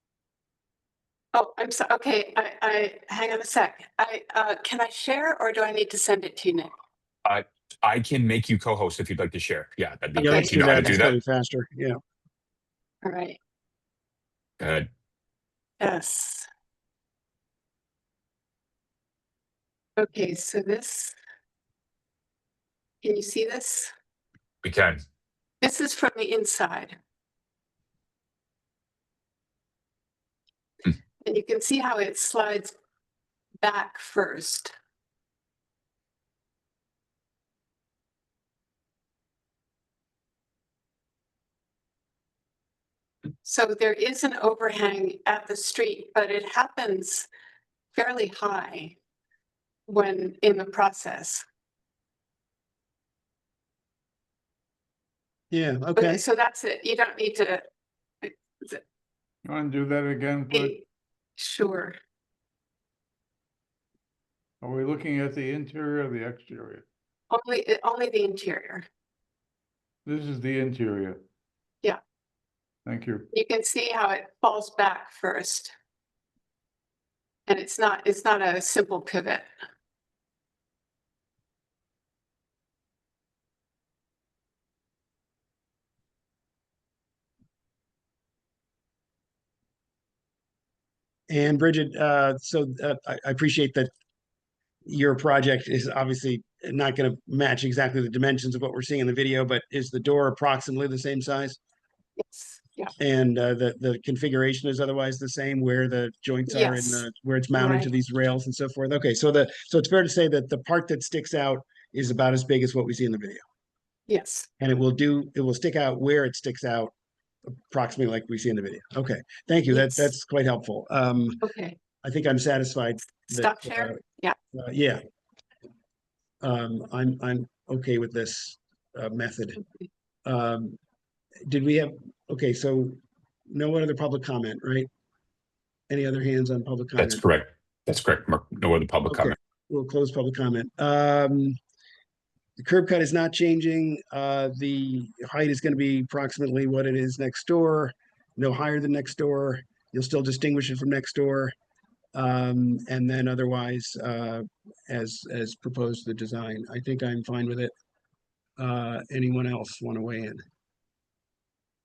Oh, I'm sorry. Okay, I, I, hang on a sec. I, uh, can I share or do I need to send it to you, Nick? I can make you co-host if you'd like to share. Yeah, that'd be Yeah, great. let's You know how to do It's that? gotta be Faster, yeah. All right, Good. yes. Okay, so this. Can you see this? We can. This is from the inside. Hmm. And you can see how it slides back first. So there is an overhang at the street, but it happens fairly high when in the process. Yeah, Okay, okay. so that's it. You don't need to You want to do that again? but be sure. Are we looking at the interior or the exterior? Only, uh, only the interior. This is the interior. Yeah. Thank you. You can see how it falls back first. And it's not, it's not a simple pivot. And Bridget, uh, so, uh, I, I appreciate that your project is obviously not gonna match exactly the dimensions of what we're seeing in the video, but is the door approximately the same size? Yes, yeah, And, uh, the, the configuration is otherwise the same where the joints are and, Yes. uh, where it's mounted to Right. these rails and so forth? Okay, so the, so it's fair to say that the part that sticks out is about as big as what we see in the video? yes. and it will do, it will stick out where it sticks out approximately like we see in the video. Okay, thank you. That's, Yes. that's quite helpful. Um, Okay, I think I'm satisfied. that, stop uh, share. Yeah. uh, Yeah. Um, I'm, I'm okay with this, uh, method. Okay. Um, did we have, okay, so no other public comment, right? Any other hands on public comment? That's correct. That's correct. Mark. No other public Okay. comment. We'll close public comment. Um, the curb cut is not changing. Uh, the height is gonna be approximately what it is next door, no higher than next door. You'll still distinguish it from next door. Um, and then otherwise, uh, as, as proposed the design, I think I'm fine with it. Uh, anyone else want to weigh in?